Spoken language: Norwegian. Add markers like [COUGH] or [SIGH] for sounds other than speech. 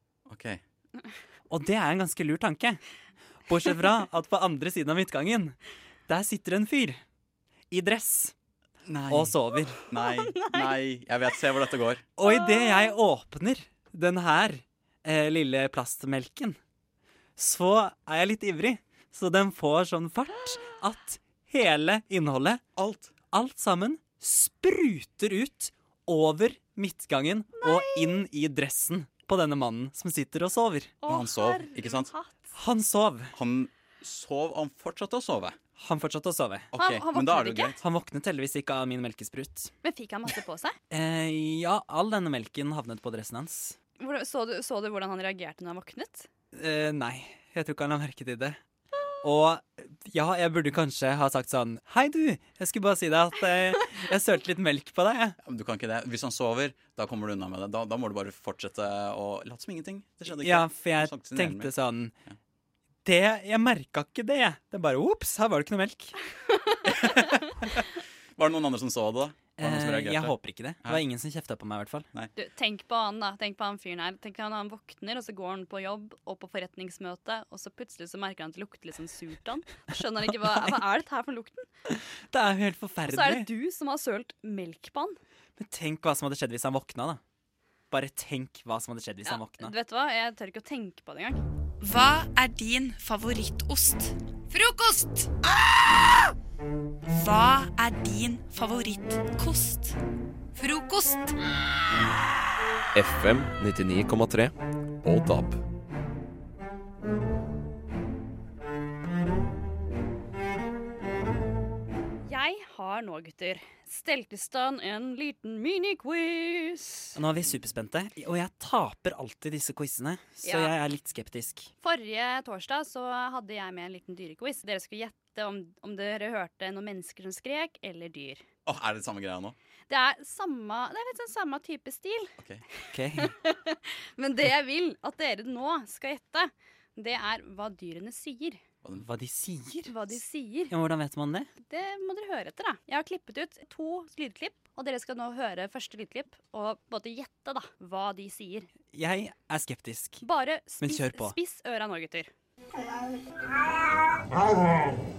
OK. Og det er en ganske lur tanke. Bortsett fra at på andre siden av midtgangen, der sitter en fyr i dress og sover. Nei, nei, jeg vet. Se hvor dette går. Og idet jeg åpner den her eh, lille plastmelken, så er jeg litt ivrig. Så den får sånn fart at hele innholdet, alt, alt sammen, spruter ut over midtgangen og inn i dressen på denne mannen som sitter og sover. Men han sov, ikke sant? Han sov. Han sov, og han fortsatte å sove. Han fortsatte å sove. Ok, Han- han men da er våknet det jo ikke? greit. Han våknet heldigvis ikke av min melkesprut. Men fikk han masse på seg? Eh, ja, all denne melken havnet på dressen hans. Hvor- Så du, så du hvordan han reagerte når han våknet? Eh, nei, jeg tror ikke han la merke til det. Og ja, jeg burde kanskje ha sagt sånn Hei, du! Jeg skulle bare si deg at eh, jeg sølte litt melk på deg. jeg». Ja, men Du kan ikke det. Hvis han sover, da kommer du unna med det. Da, da må du bare fortsette å late som ingenting. Det skjedde ikke. Ja, for jeg Du snakket til den tenkte ene sånn det, Jeg merka ikke det. jeg. Det er bare ops, her var det ikke noe melk. med. [LAUGHS] Var det noen andre som så det, da? Var det noen som Eh, reagerte? jeg håper ikke det. Det var Nei. ingen som kjefta på meg, i hvert fall. Du, tenk på han da, tenk på han fyren her. Tenk på han, han våkner, og så går han på jobb og på forretningsmøte, og så plutselig så merker han at det lukter litt sånn surt av han. Da Skjønner han ikke hva, hva er dette her for lukten? Det er jo helt Og så er forferdelig. det du som har sølt melk på han. Men tenk hva som hadde skjedd hvis han våkna, da. Bare tenk hva som hadde skjedd hvis han våkna. Du vet hva, jeg tør ikke å tenke på det engang. Hva er din Ah! favorittost? Frokost! Hva er din favorittkost? Frokost! FM 99,3 og DAB. Jeg har nå, gutter, stelt i stand en liten mini-quiz. Nå er vi superspente, og jeg taper alltid disse quizene, så Ja. jeg er litt skeptisk. Forrige torsdag så hadde jeg med en liten dyrequiz. Dere skulle gjette om, om dere hørte noen mennesker som skrek, eller dyr. Åh, er det samme greia nå? Det er, samme, det er litt sånn samme type stil. Ok. Men det jeg vil at dere nå skal gjette, det er hva dyrene sier. Hva de sier? Hva de sier. Ja, hvordan vet man det? Det må dere høre etter, da. Jeg har klippet ut to lydklipp, og dere skal nå høre første lydklipp og både gjette da, hva de sier. Jeg er skeptisk. Bare Men spiss, kjør på. spiss øra nå, gutter.